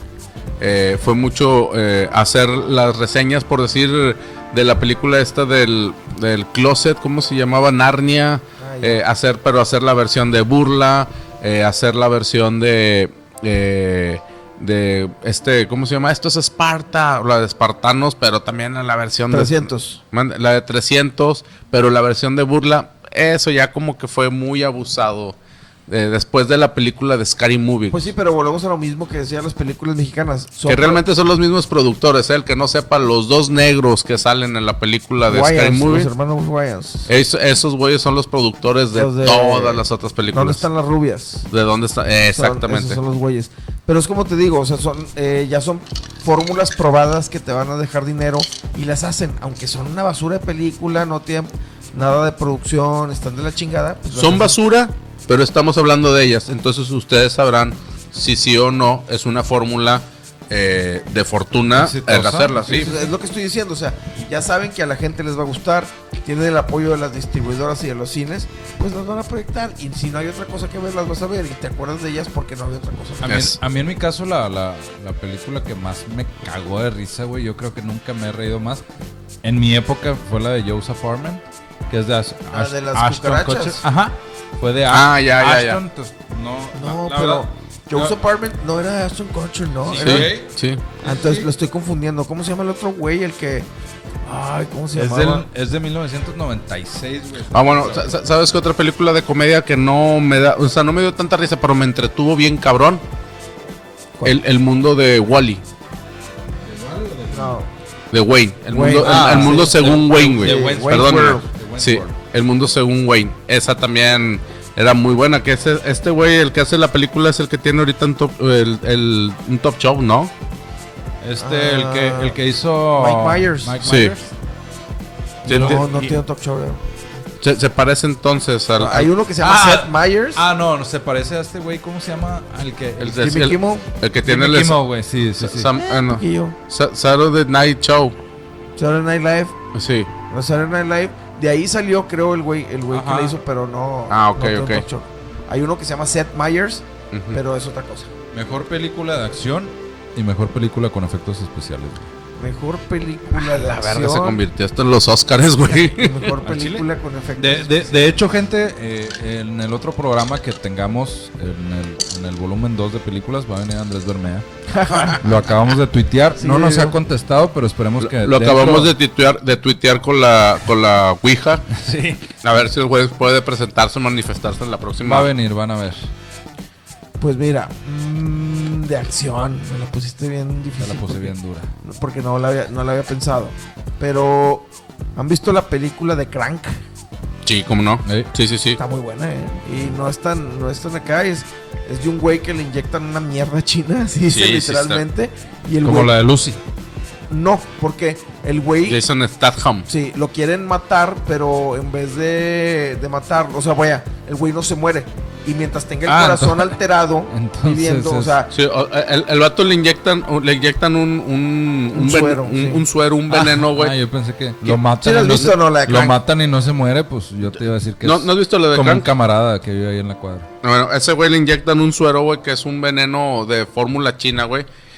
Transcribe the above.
Eh, fue mucho eh, hacer las reseñas, por decir, de la película esta del, del closet, ¿cómo se llamaba? Narnia, Ah, eh, hacer, pero hacer la versión de burla, eh, hacer la versión de, eh, de este, ¿cómo se llama? Esto es Esparta, la de Espartanos, pero también en la versión 300. de la de 300, pero la versión de burla, eso ya como que fue muy abusado. Eh, después de la película de Scary Movie. Pues sí, pero volvemos a lo mismo que decían las películas mexicanas. Son que realmente son los mismos productores, ¿eh? el que no sepa, los dos negros que salen en la película de Scary Wayans, Movie. los hermanos Wayans. Es- esos güeyes son los productores de, de- todas las otras películas. ¿Dónde están las rubias? ¿De dónde está? eh, Son- exactamente. esos son los güeyes. Pero es como te digo, o sea, son, eh, ya son fórmulas probadas que te van a dejar dinero y las hacen, aunque son una basura de película, no tienen nada de producción, están de la chingada. pues Son basura, pero estamos hablando de ellas. Entonces ustedes sabrán si sí o no es una fórmula eh, de fortuna el hacerla así. Es, lo que estoy diciendo, o sea, ya saben que a la gente les va a gustar, tienen el apoyo de las distribuidoras y de los cines, pues las van a proyectar. Y si no hay otra cosa que ver, las vas a ver y te acuerdas de ellas porque no había otra cosa. A que mí, a mí en mi caso la, la, la película que más me cagó de risa, güey, yo creo que nunca me he reído más. En mi época fue la de Joseph Foreman, que es de, Ash- La Ash- de las Ashton cucarachas. Kutcher. Ajá. Fue de Ah, ya, ya, ya. Ashton, no, No, la- la pero verdad, Joe's. Apartment no era Ashton Kutcher, ¿no? Sí. Era- Sí, sí. Entonces lo estoy confundiendo. ¿Cómo se llama el otro güey? El que. Ay, ¿cómo se Es, llamaba? del, es de 1996, güey. Ah, bueno, sa- sa- ¿sabes qué otra película de comedia que no me da, o sea, no me dio tanta risa, pero me entretuvo bien cabrón? El, el mundo de Wally, No. de Wayne. El Wayne. mundo, el- Ah, el, sí, mundo de- según de- Wayne, de güey. Wayne's Sí, World. el mundo según Wayne. Esa también era muy buena. Que ese, este güey, el que hace la película, es el que tiene ahorita un top, el, el- un top show, ¿no? Este, el, que, Ah, el que hizo... Mike Myers. Mike Sí. Myers. No, no tiene un talk show. ¿no? se, se parece entonces al. Hay uno que se llama Ah, Seth Meyers. Ah, no, no, se parece a este güey, ¿cómo se llama? Al que... el, el, Jimmy el- Kimmel. el que tiene Jimmy el. Kimmel, güey, sí, sí, sí. Sam- ah, no. Saturday Night Show. Saturday Night Live. Sí. No, Saturday Night Live. De ahí salió, creo, el güey el güey que le hizo, pero no. Ah, ok, no ok. Hay uno que se llama Seth Meyers, pero es otra cosa. Mejor película de acción y mejor película con efectos especiales. güey. Mejor película de La verga se acción. convirtió esto en los Oscars, güey. Mejor película con efectos. De, de, de hecho, gente, eh, en el otro programa que tengamos, en el, en el volumen 2 de películas, va a venir Andrés Bermea. Lo acabamos de tuitear. Sí, no nos yo. ha contestado, pero esperemos que. Lo dentro- acabamos de tuitear, de tuitear con la con la Ouija. Sí. A ver si el juez puede presentarse o manifestarse en la próxima. Va a venir, van a ver. Pues mira, mm, de acción. Me la pusiste bien difícil. la puse porque- bien dura. Porque no la, había, no la había pensado. Pero, ¿han visto la película de Crank? Sí, cómo no. Eh. Sí, sí, sí. Está muy buena, ¿eh? Y no es tan, no es tan acá. Es, es de un güey que le inyectan una mierda china, así dice Sí, sí literalmente. y el Como güey. la de Lucy. No, porque el güey. Jason Statham. Sí, lo quieren matar, pero en vez de, de matarlo, o sea, vaya, el güey no se muere. Y mientras tenga el Ah, corazón entonces- alterado, entonces viviendo, o sea, Sí, el, el vato le inyectan, le inyectan un, un, Un ven- suero, un, sí. un suero, un veneno, Ah, güey. yo pensé que lo matan. ¿Sí la visto se- no, la de Lo matan y no se muere, pues yo te iba a decir que ¿No, es ¿No has visto lo de como un Crank? camarada que vive ahí en la cuadra. Bueno, ese güey le inyectan un suero, güey, que es un veneno de fórmula china, güey.